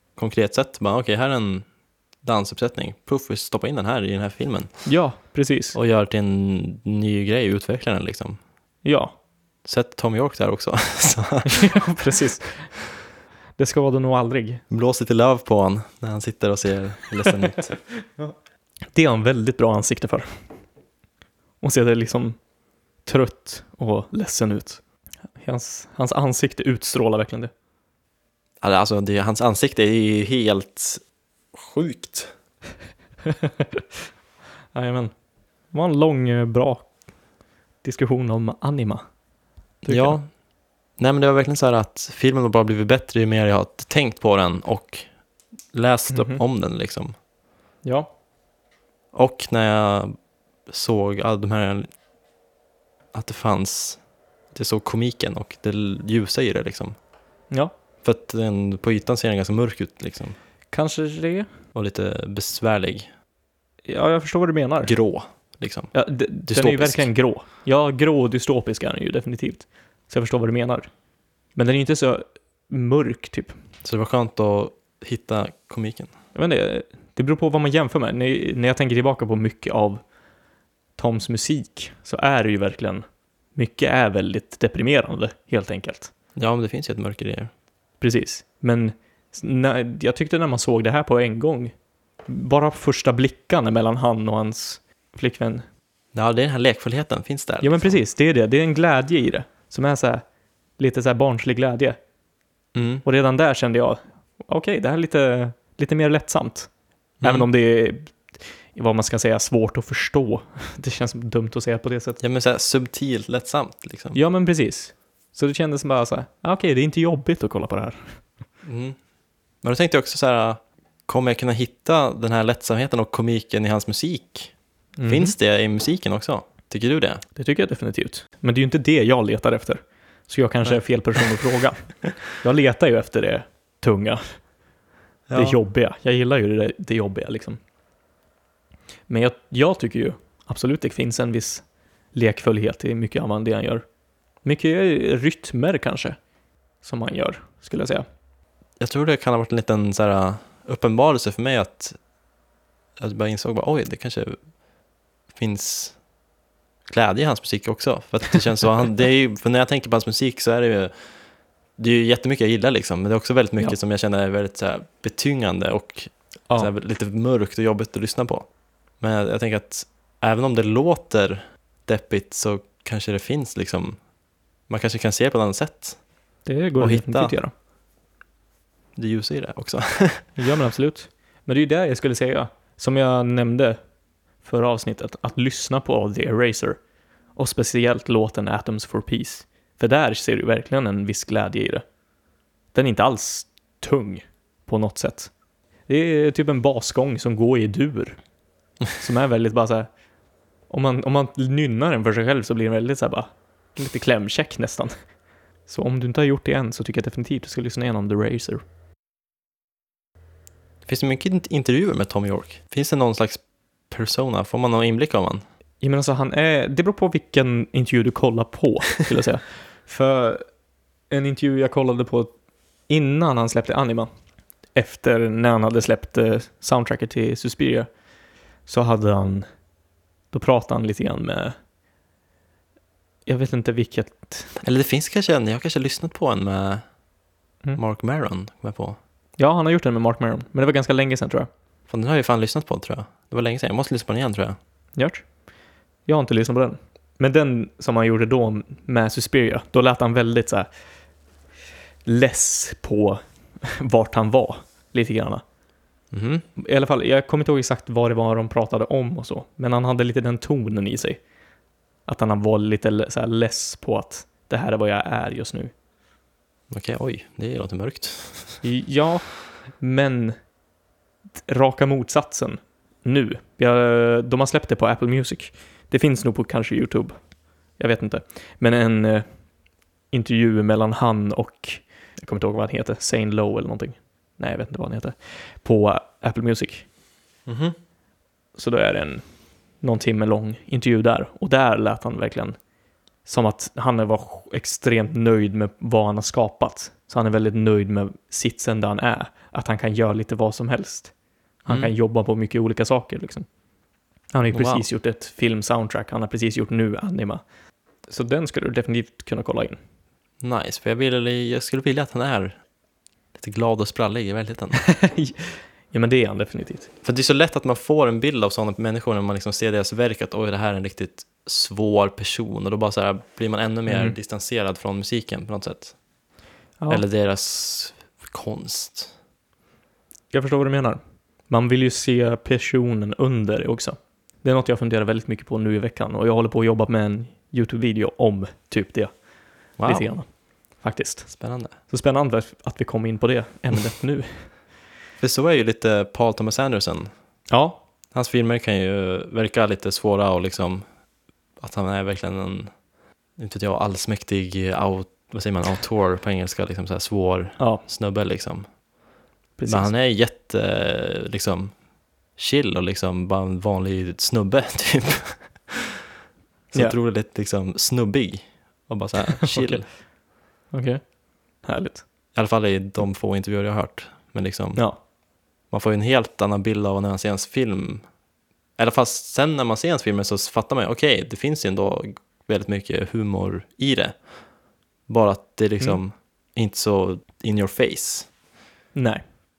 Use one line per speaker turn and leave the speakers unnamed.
konkret sätt. Bara okej, här är en dansuppsättning. Puff, vi stoppar in den här i den här filmen.
Ja, precis.
Och gör till en ny grej, utveckla den liksom.
Ja.
Sätt Tom York där också. Så
Ja, precis. Det skadar nog aldrig.
blås lite löv på honom när han sitter och ser ledsen ut.
Det har han väldigt bra ansikte för. Och ser det liksom trött och ledsen ut. Hans, hans ansikte utstrålar verkligen det.
Alltså, det, hans ansikte är ju helt sjukt.
Jajamän. Det var en lång, eh, bra diskussion om anima. tycker
ja.
jag.
Nej men det var verkligen så här att filmen har bara blivit bättre ju mer jag har tänkt på den och läst upp
Mhm.
om den liksom.
Ja.
Och när jag såg all de här, att det fanns, det såg komiken och det ljusa i det liksom.
Ja.
För att den, på ytan ser den ganska mörk ut liksom.
Kanske det.
Och lite besvärlig,
Ja, jag förstår vad du menar.
grå liksom.
Ja, d- den är ju
Dystopisk.
verkligen grå. Ja, grå och dystopisk är den ju definitivt. Så jag förstår vad du menar. Men den är ju inte så mörk typ.
Så det var skönt att hitta komiken.
Jag vet inte, det beror på vad man jämför med. När, när jag tänker tillbaka på mycket av Toms musik så är det ju verkligen, mycket är väldigt deprimerande helt enkelt.
Ja men det finns ju ett mörker i det.
Precis. Men s- när, jag tyckte när man såg det här på en gång, bara första blickan mellan han och hans flickvän.
Ja det är den här lekfullheten, finns där.
Ja men precis, det är det. Det är en glädje i det som är så här, lite så här barnslig glädje.
Mm.
Och redan där kände jag, okej, det här är lite, lite mer lättsamt. Även
Mm.
om det är, vad man ska säga, svårt att förstå. Det känns dumt att säga på det sättet.
Ja men så här subtilt, lättsamt liksom.
Ja, men precis. Så det kändes som bara så här, ah, okej, det är inte jobbigt att kolla på det här.
Mm. Men då tänkte jag också så här, kommer jag kunna hitta den här lättsamheten och komiken i hans musik?
Mm.
Finns det i musiken också? Tycker du det?
Det tycker jag definitivt. Men det är ju inte det jag letar efter. Så jag kanske
Nej.
är fel person att fråga. Jag letar ju efter det tunga, det jobbiga. Jag gillar ju det, det jobbiga liksom. Men jag, jag tycker ju absolut det finns en viss lekfullhet i mycket av det han gör. Mycket rytmer kanske, som han gör, skulle jag säga.
Jag tror det kan ha varit en liten så här, äh, uppenbarelse för mig att jag bara insåg bara, oj, det kanske finns glädje i hans musik också. För att det känns så, han, det är ju, för när jag tänker på hans musik så är det ju, det är ju jättemycket jag gillar liksom, men det är också väldigt mycket
Ja.
som jag känner är väldigt så här, betyngande och
Ja.
så här, lite mörkt och jobbigt att lyssna på. Men jag, jag tänker att även om det låter deppigt så kanske det finns liksom, man kanske kan se det på ett annat sätt,
Det går
Och
att
hitta.
hitta. göra.
det ljusa i det också.
Ja, men absolut. Men det är ju där jag skulle säga, som jag nämnde förra avsnittet, att lyssna på The Eraser. Och speciellt låten Atoms for Peace. För där ser du verkligen en viss glädje i det. Den är inte alls tung på något sätt. Det är typ en basgång som går i dur. Som är väldigt bara så här. Om man, om man nynnar den för sig själv så blir den väldigt så här bara, lite klämkäck nästan. Så om du inte har gjort det än så tycker jag definitivt du ska lyssna igenom The Eraser.
Finns det mycket int- intervjuer med Tom York? Finns det någon slags persona? Får man någon inblick av honom?
Jag menar alltså, han är, det beror på vilken intervju du kollar på, skulle jag säga. För en intervju jag kollade på innan han släppte Anima, efter när han hade släppt eh, soundtracket till Suspiria, så hade han, då pratade han lite grann med, jag vet inte vilket,
Eller det finns kanske en, jag har kanske lyssnat på en med
Mm.
Mark Maron, kom jag på.
ja han har gjort den med Mark Maron, men det var ganska länge sedan tror jag.
Fan, den har jag ju fan lyssnat på tror jag. Det var länge sedan, jag måste lyssna på den igen tror jag.
Gjort. Jag har inte lyssnat på den. Men den som han gjorde då med Suspiria, då lät han väldigt så här less på vart han var. Lite grann.
Mhm.
I alla fall, jag kommer inte ihåg exakt vad det var de pratade om och så. Men han hade lite den tonen i sig. Att han var lite så här less på att det här är vad jag är just nu.
Okej, oj, det låter mörkt.
Ja, men raka motsatsen nu. Jag, de har släppt det på Apple Music. Det finns nog på kanske YouTube. Jag vet inte. Men en eh, intervju mellan han och, jag kommer inte ihåg vad han heter, Zane Lowe eller någonting. Nej, jag vet inte vad han heter. På Apple Music.
Mhm.
Så då är det en någon timme lång intervju där. Och där lät han verkligen som att han var extremt nöjd med vad han har skapat. Så han är väldigt nöjd med sitsen där han är. Att han kan göra lite vad som helst. Han
Mm.
kan jobba på mycket olika saker. Liksom. Han har ju
Wow.
precis gjort ett filmsoundtrack, han har precis gjort nu anima. Så den skulle du definitivt kunna kolla in.
Mm, Nice, för jag, vill, jag skulle vilja att han är lite glad och sprallig i verkligheten.
Ja men det är han definitivt.
För det är så lätt att man får en bild av sådana människor när man liksom ser deras verk, att oj, det här är en riktigt svår person. Och då bara så här, blir man ännu mer
Mm.
distanserad från musiken på något sätt.
Ja.
Eller deras konst.
Jag förstår vad du menar. Man vill ju se personen under också. Det är något jag funderar väldigt mycket på nu i veckan och jag håller på att jobba med en YouTube-video om typ det.
Wow,
Lite grann. Faktiskt.
spännande.
Så spännande att- att vi kom in på det ämnet nu.
För så är ju lite Paul Thomas Anderson.
Ja,
Hans filmer kan ju verka lite svåra och liksom att han är verkligen en, inte vet jag, allsmäktig out, vad säger man, autor på engelska, liksom så här svår
ja
snubbe liksom.
precis.
Men han är jätte, liksom, chill och liksom bara en vanlig snubbe typ. Så
Ja.
otroligt liksom snubbig och bara så här chill.
Okej. Okej. Härligt.
I alla fall i de få intervjuer jag har hört. Men liksom,
Ja.
man får ju en helt annan bild av när man ser hans film. I alla fall sen när man ser hans filmer så fattar man ju, okej, det finns ju ändå väldigt mycket humor i det. Bara att det är liksom
Mm.
inte så in your face.
Nej.